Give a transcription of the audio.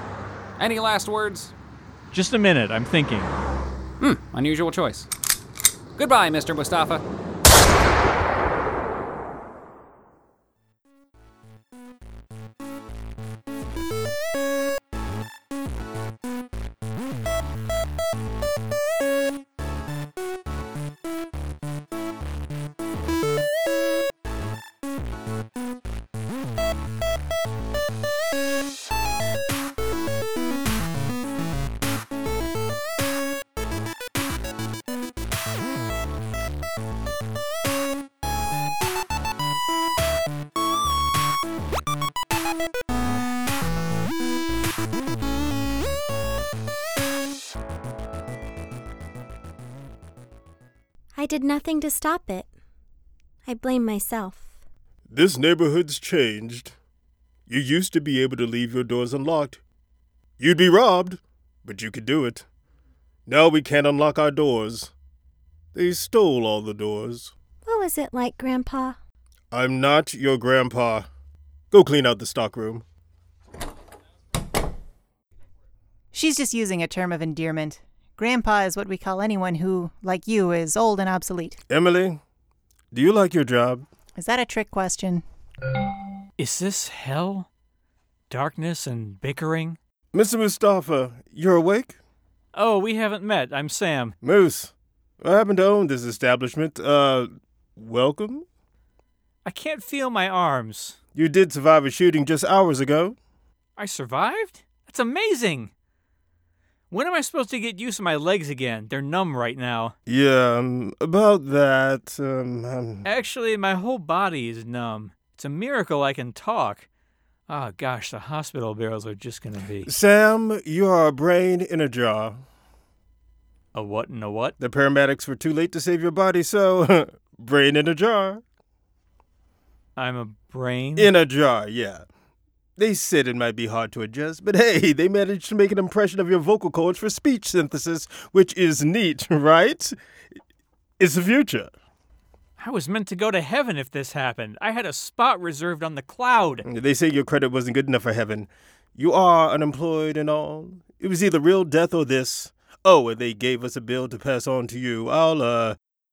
Any last words? Just a minute, I'm thinking. Unusual choice. Goodbye, Mr. Mustafa. I did nothing to stop it. I blame myself. This neighborhood's changed. You used to be able to leave your doors unlocked. You'd be robbed, but you could do it. Now we can't unlock our doors. They stole all the doors. What was it like, Grandpa? I'm not your grandpa. Go clean out the stockroom. She's just using a term of endearment. Grandpa is what we call anyone who, like you, is old and obsolete. Emily, do you like your job? Is that a trick question? Is this hell? Darkness and bickering? Mr. Mustafa, you're awake? Oh, we haven't met. I'm Sam. Moose, I happen to own this establishment. Uh, welcome? I can't feel my arms. You did survive a shooting just hours ago. I survived? That's amazing. When am I supposed to get used to my legs again? They're numb right now. Yeah, um, about that. Um, um, Actually, my whole body is numb. It's a miracle I can talk. Oh gosh, the hospital bills are just gonna be Sam, you are a brain in a jar. a what and a what? The paramedics were too late to save your body, so brain in a jar. I'm a brain. In a jar, yeah. They said it might be hard to adjust, but hey, they managed to make an impression of your vocal cords for speech synthesis, which is neat, right? It's the future. I was meant to go to heaven if this happened. I had a spot reserved on the cloud. They say your credit wasn't good enough for heaven. You are unemployed and all. It was either real death or this. Oh, and they gave us a bill to pass on to you. I'll, uh,